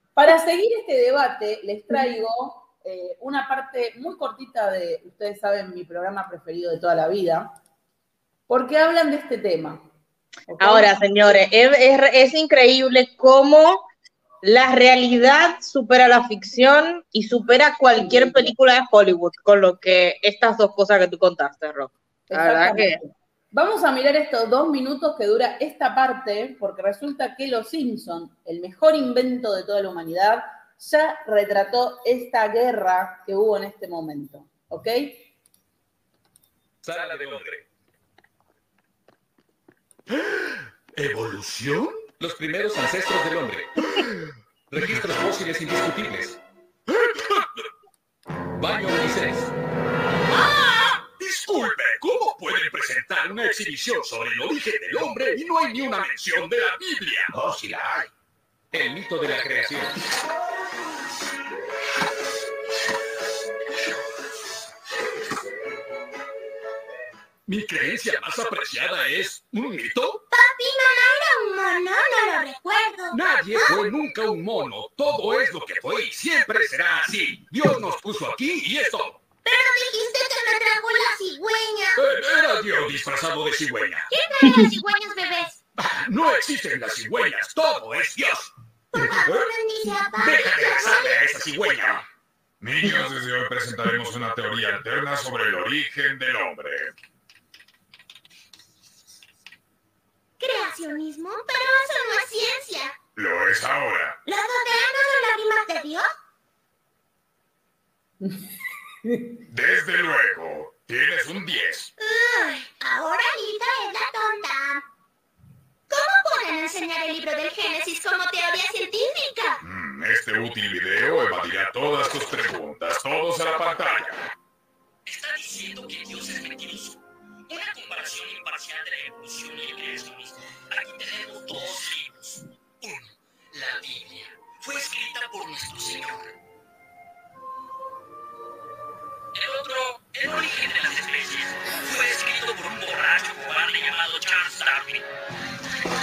Para seguir este debate, les traigo eh, una parte muy cortita de, ustedes saben, mi programa preferido de toda la vida, porque hablan de este tema. Ahora, señores, es, increíble cómo la realidad supera la ficción y supera cualquier película de Hollywood, con lo que estas dos cosas que tú contaste, Rock. La verdad que... Vamos a mirar estos dos minutos que dura esta parte, porque resulta que Los Simpson, el mejor invento de toda la humanidad, ya retrató esta guerra que hubo en este momento. ¿Ok? Sala de Londres. ¿Evolución? Los primeros ancestros del hombre. Registros fósiles indiscutibles. Baño Moisés. ¡Ah! Disculpe, ¿cómo pueden presentar una exhibición sobre el origen del hombre y no hay ni una mención de la Biblia? Oh, sí la hay. El mito de la creación. Mi creencia más apreciada es un mito. Papi, no, no lo recuerdo. Nadie fue nunca un mono. Todo es lo que fue y siempre será así. Dios nos puso aquí y esto. Pero dijiste que me trajo la cigüeña. Eh, Era Dios disfrazado de cigüeña. ¿Quién trae las cigüeñas bebés? Ah, No existen las cigüeñas. Todo es Dios. Por favor. Deja de rezarle a esa cigüeña. Niños, desde hoy presentaremos una teoría alterna sobre el origen del hombre. Creacionismo, pero eso no es ciencia. Lo es ahora. ¿Las goteras no son lágrimas de Dios? Desde luego, tienes un 10. Uy, ahora Lita es la tonta. ¿Cómo pueden enseñar el libro del Génesis como teoría científica? Mm, Este útil video evadirá todas tus preguntas. Todos a la pantalla. Está diciendo que Dios es mentiroso. Comparación imparcial de la evolución y el creacionismo. Aquí tenemos dos libros. Uno, la Biblia. Fue escrita por nuestro Señor. El otro, el origen de las especies. Fue escrito por un borracho cobarde llamado Charles Darwin. Es